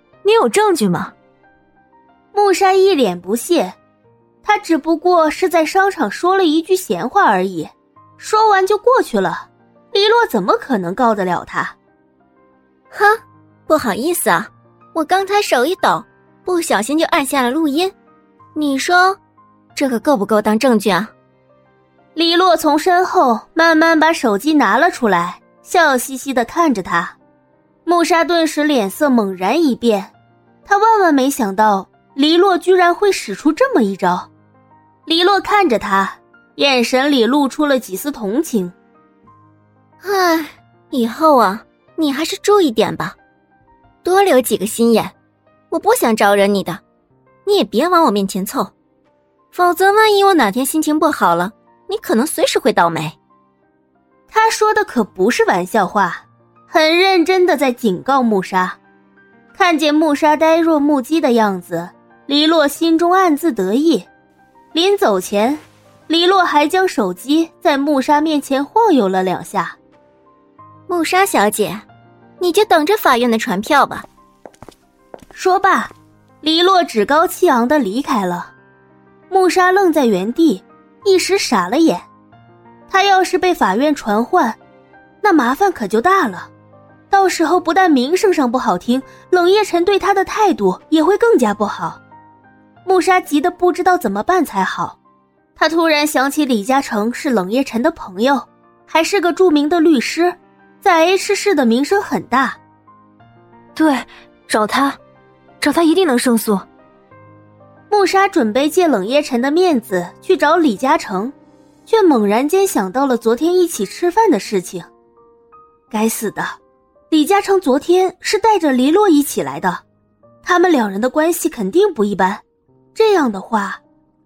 你有证据吗？穆莎一脸不屑，他只不过是在商场说了一句闲话而已，说完就过去了。黎洛怎么可能告得了他？哈，不好意思啊，我刚才手一抖，不小心就按下了录音。你说，这个够不够当证据啊？黎洛从身后慢慢把手机拿了出来，笑嘻嘻的看着他。穆莎顿时脸色猛然一变，他万万没想到黎洛居然会使出这么一招。黎洛看着他，眼神里露出了几丝同情。唉，以后啊，你还是注意点吧，多留几个心眼。我不想招惹你的，你也别往我面前凑，否则万一我哪天心情不好了，你可能随时会倒霉。他说的可不是玩笑话。很认真的在警告穆莎，看见穆莎呆若木鸡的样子，黎洛心中暗自得意。临走前，黎洛还将手机在穆莎面前晃悠了两下。穆莎小姐，你就等着法院的传票吧。说罢，黎洛趾高气昂的离开了。穆莎愣在原地，一时傻了眼。他要是被法院传唤，那麻烦可就大了。到时候不但名声上不好听，冷夜晨对他的态度也会更加不好。穆莎急得不知道怎么办才好。他突然想起李嘉诚是冷夜晨的朋友，还是个著名的律师，在 H 市的名声很大。对，找他，找他一定能胜诉。穆莎准备借冷夜晨的面子去找李嘉诚，却猛然间想到了昨天一起吃饭的事情。该死的！李嘉诚昨天是带着黎洛一起来的，他们两人的关系肯定不一般。这样的话，